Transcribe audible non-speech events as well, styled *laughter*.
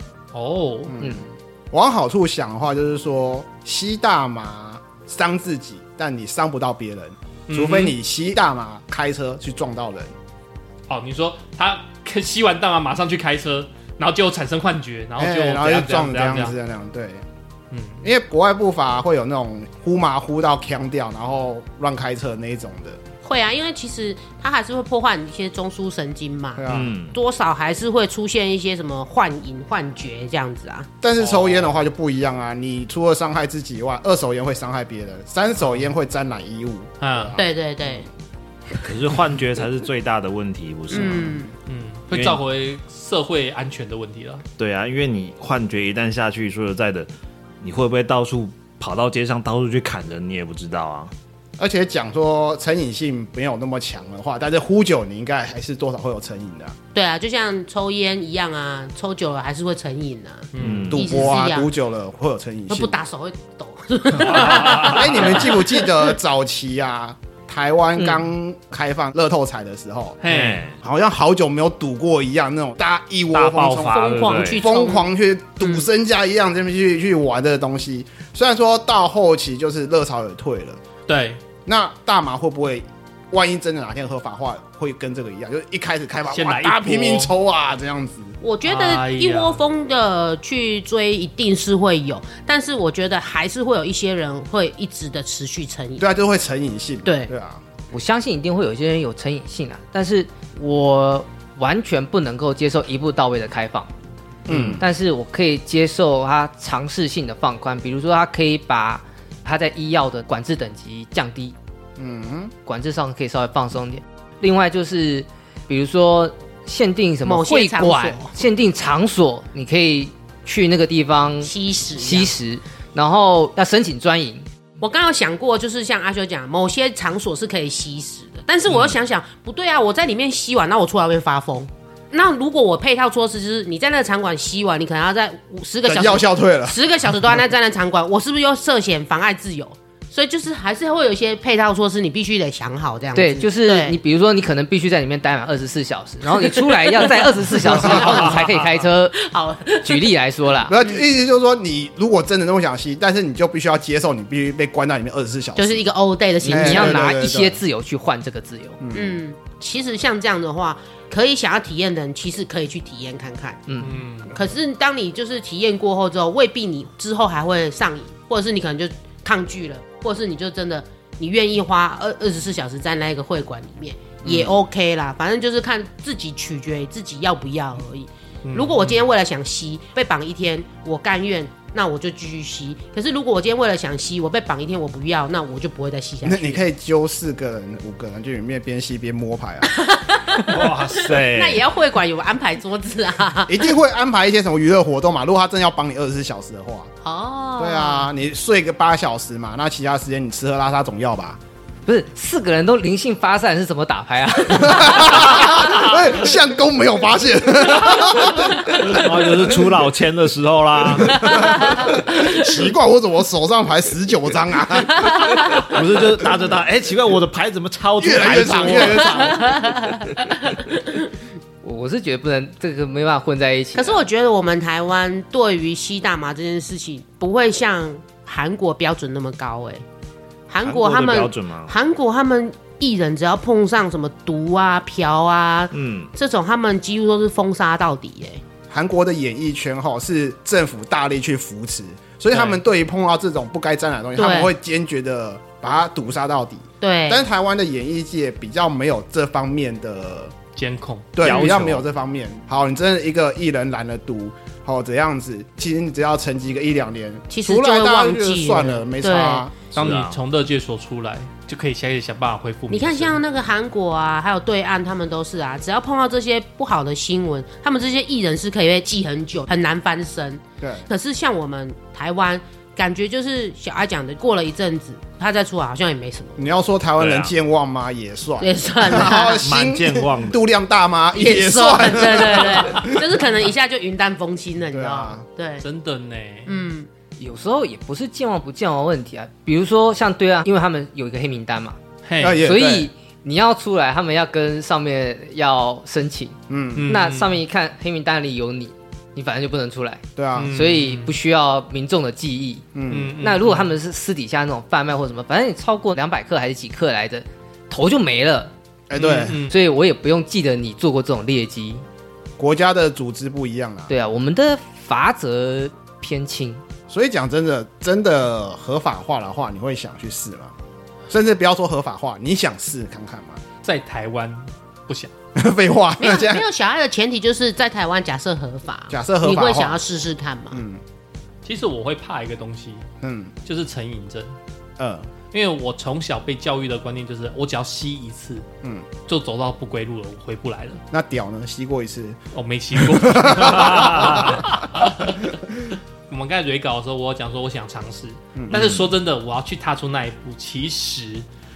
哦，嗯，往好处想的话，就是说吸大麻伤自己，但你伤不到别嗯人，除非你吸大麻开车去撞到人。哦，你说他吸完大麻马上去开车，然后就产生幻觉，然后就哎怎然后就样怎撞样这怎样样怎子样，这样对。嗯，因为国外不乏会有那种呼麻呼到腔掉，然后乱开车的那一种的，会啊，因为其实它还是会破坏你一些中枢神经嘛，对啊。嗯，多少还是会出现一些什么幻影、幻觉这样子啊。但是抽烟的话就不一样啊，你除了伤害自己以外，二手烟会伤害别人，三手烟会沾染衣物。嗯对对对，可是幻觉才是最大的问题，不是吗？嗯，嗯，会造回社会安全的问题了。对啊，因为你幻觉一旦下去，说实在的，你会不会到处跑到街上到处去砍人，你也不知道啊。而且讲说成瘾性没有那么强的话，但是呼酒你应该还是多少会有成瘾的啊、对啊，就像抽烟一样啊，抽久了还是会成瘾啊，嗯，赌意思博啊是一，样赌酒了会有成瘾那不性。打手会抖。哎，你们记不记得早期啊，台湾刚开放乐透彩的时候，嘿，好像好久没有赌过一样，那种大家一窝大蜂爆冲发，疯狂对不对去疯狂去赌身家一样，这边去去玩的东西。虽然说到后期就是热潮也退了，对，那大麻会不会？万一真的哪天合法化，会跟这个一样，就是一开始开发，先哇，来一大家波拼命抽啊，这样子。我觉哎得呀一窝蜂的去追一定是会有，但是我觉得还是会有一些人会一直的持续成瘾。对啊，就会成瘾性。对对啊，我相信一定会有一些人有成瘾性啊，但是我完全不能够接受一步到位的开放，嗯，但是我可以接受它尝试性的放宽，比如说它可以把它在医药的管制等级降低，嗯，管制上可以稍微放松一点。另外就是，比如说限定什么某些会场所馆、限定场所，你可以去那个地方吸食，吸。食，然后要申请专营，我刚刚有想过，就是像阿修讲，某些场所是可以吸食的，但是我又想想，不对啊，我在里面吸完，那我出来会发疯。那如果我配套措施就是，你在那个场馆吸完，你可能要在五十个等小药时、效退了，十个小时都要在在那场馆，我是不是又涉嫌妨碍自由？所以就是还是会有一些配套措施，你必须得想好这样子。对，就是对你，比如说你可能必须在里面待满二十四小时，然后你出来要在二十四小时后你才可以开车。好，举例来说啦，然后意思就是说，你如果真的那么想吸，但是你就必须要接受，你必须被关到里面二十四小时。就是一个 all day 的你行哎你程。要拿 *laughs* 对对对一些自由去换这个自由。嗯，其实像这样的话，可以想要体验的人，其实可以去体验看看。嗯，可是当你就是体验过后之后，未必你之后还会上瘾，或者是你可能就抗拒了，或者是你就真的你愿意花二二十四小时在那一个会馆里面也 OK 啦，反正就是看自己取决于自己要不要而已。如果我今天为了想吸被绑一天，我甘愿。那我就继续吸。可是如果我今天为了想吸，我被绑一天，我不要，那我就不会再吸下去那了。你可以揪四个人、五个人，就里面边吸边摸牌啊，哇塞，那也要会馆有安排桌子啊。一定会安排一些什么娱乐活动嘛。如果他真的要帮你二十四小时的话，哦，对，啊，你睡个八小时嘛，那其他时间你吃喝拉撒总要 *laughs* 吧？不是四个人都灵性发散是怎么打牌啊？ *laughs* 哎相公没有发现，然后就是出老千的时 *laughs* 候啦，奇怪，我怎么手上牌十九张啊，不是就是搭着搭，哎，奇怪，我的牌怎么超出越来牌越桌长，越来越长。我我是觉得不能这个没办法混在一起啊可的。是我觉得我们台湾对于吸大麻这件事情，不会像韩国标准那么高哎、韩国他韩国的标们，准吗？韩国他们艺人只要碰上什么毒啊、嫖啊嗯，这种，他们几乎都是封杀到底哎、韩国的演艺圈哈是政府大力去扶持，所以他们对于碰到这种不该沾染的东西，对他们会坚决的把它堵杀到底。但对是台湾的演艺界比较没有这方面的，监控，对要，求比较没有这方面。好，你真的一个艺人染了毒，好怎样子？其实你只要沉寂个一两年，其实出来就会大家忘就记算了了，没差啊。当是你啊从乐界所出来，就可以开始想办法恢复民生。你看，像那个韩国啊，还有对岸，他们都是啊，只要碰到这些不好的新闻，他们这些艺人是可以被记很久，很难翻身。对，可是像我们台湾，感觉就是小爱讲的，过了一阵子，他再出来好像也没什么，你要说台湾人对啊健忘吗？也算。也算啊然后啦，心蛮健忘的。度量大吗？ *laughs* 也算，算。啊对对对，就是可能一下就云淡风轻了，你知道吗？对，真的呢，嗯，有时候也不是健忘不健忘的问题啊，比如说像对啊岸，因为他们有一个黑名单嘛，嘿，哎那也所对以你要出来，他们要跟上面要申请。嗯，嗯那上面一看黑名单里有你，你反正就不能出来，对啊，嗯所以不需要民众的记忆。嗯，那如果他们是私底下那种贩卖或什么，反正你超过两百克还是几克来的，头就没了，哎，对，嗯所以我也不用记得你做过这种劣迹。国家的组织不一样啊。对啊，我们的罚则偏轻，所以讲真的，真的合法化的话，你会想去试吗？甚至不要说合法化，你想试看看吗？在台湾不想， *laughs* 废话，没有这样没有小孩的前提就是在台湾假设合法，假设合法你化会想要试试看吗？嗯其实我会怕一个东西，嗯就是成瘾症，呃，因为我从小被教育的观念就是，我只要吸一次，嗯嗯，就走到不归路了，我回不来了。那屌呢？吸过一次，我没吸过。我们刚才蕊稿的时候，我有讲说我想尝试，但是说真的，我要去踏出那一步，其实